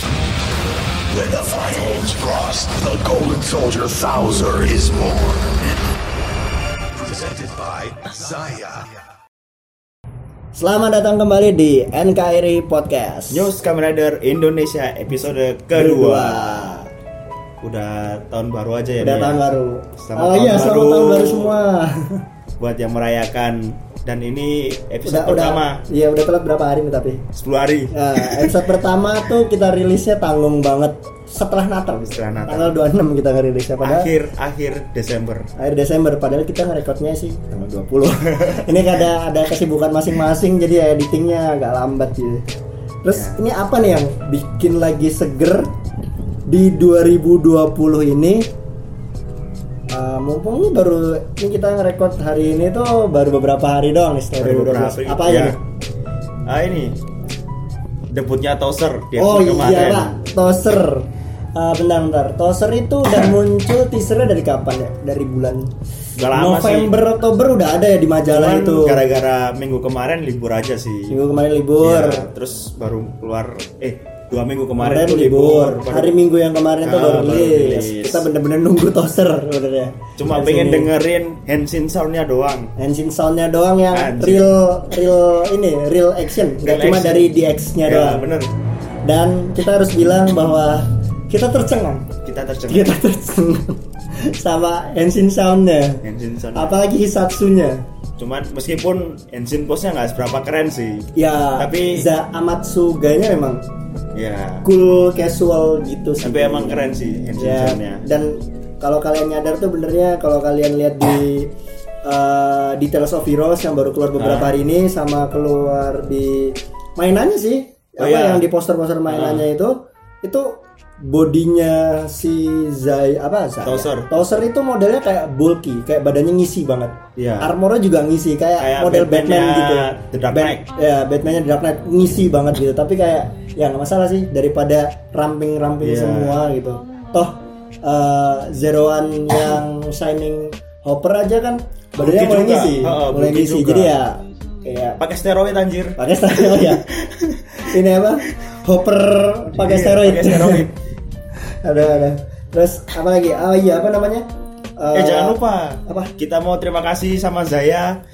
When the finals cross, the Golden Soldier Thouser is born. Presented by Zaya. Selamat datang kembali di NKRI Podcast. News Kamen Rider Indonesia episode kedua. Udah tahun baru aja ya. Udah Mi, tahun ya? baru. Selamat oh tahun iya, selamat baru. tahun baru semua. Buat yang merayakan dan ini episode udah pertama udah. Iya, udah telat berapa hari nih tapi. 10 hari. Nah, episode pertama tuh kita rilisnya tanggung banget setelah Natal. Setelah Natal. Tanggal 26 kita ngerilisnya padahal Akhir akhir Desember. akhir Desember padahal kita ngerekodnya sih tanggal 20. ini ada ada kesibukan masing-masing jadi ya editingnya agak lambat gitu. Terus Ya. ini apa nih yang bikin lagi seger di 2020 ini? Eh, mumpung ini baru ini kita ngerekod hari ini tuh baru beberapa hari doang nih setelah Baru 2012. beberapa- Apa ya. aja nih? Ah ini debutnya Toser di Oh episode iya kemarin. pak, Toser. Eh bentar bentar, Toser itu udah muncul teasernya dari kapan ya? Dari bulan Udah lama sih. November Oktober udah ada ya di majalah Cuman itu. gara-gara minggu kemarin libur aja sih. Minggu kemarin libur. Iya, terus baru keluar eh dua minggu Kemarin kemarin tuh libur. Baru- Hari Minggu yang kemarin itu Ah, baru baru rilis. rilis. Kita bener-bener nunggu toser sebenarnya. Cuma Dari pengen sini. dengerin Henshin soundnya doang. Engine soundnya doang yang Anjing. real real ini real action, nggak Real cuma action. dari DX-nya Ya, Iya, doang. bener. Dan kita harus bilang bahwa kita tercengang, Kita tercengang. kita tercengang sama engine soundnya, Engine sound. apalagi Hisatsunya. Cuman meskipun engine postnya nggak seberapa keren sih. Ya, Tapi- Za Amatsuganya memang Ya. cool casual gitu sih. Tapi emang keren sih engine ya soundnya. dan kalau kalian nyadar tuh benernya kalau kalian lihat di eh, Details of Heroes yang baru keluar beberapa Ah. hari ini sama keluar di mainannya sih Oh, apa iya. yang di poster-poster mainannya itu itu bodinya si Zai apa Zai Tauser. Tauser itu modelnya kayak bulky kayak badannya ngisi banget Iya. armornya juga ngisi kayak, Kayak model Batman Batman-nya gitu The Dark Bat- Knight. ya Batmannya The Dark Knight ngisi banget gitu tapi kayak ya nggak masalah sih daripada ramping-ramping Iya. semua gitu toh eh, Zero One yang Shining Hopper aja kan badannya Bulky mulai juga. ngisi Heeh, mulai bulky ngisi juga. jadi ya kayak Pakai steroid anjir. pakai steroid ya ini apa Hopper pakai Iya, steroid pakai steroid. ada ada terus apa lagi oh iya apa namanya eh jangan lupa. apa? Kita mau terima kasih sama Zaya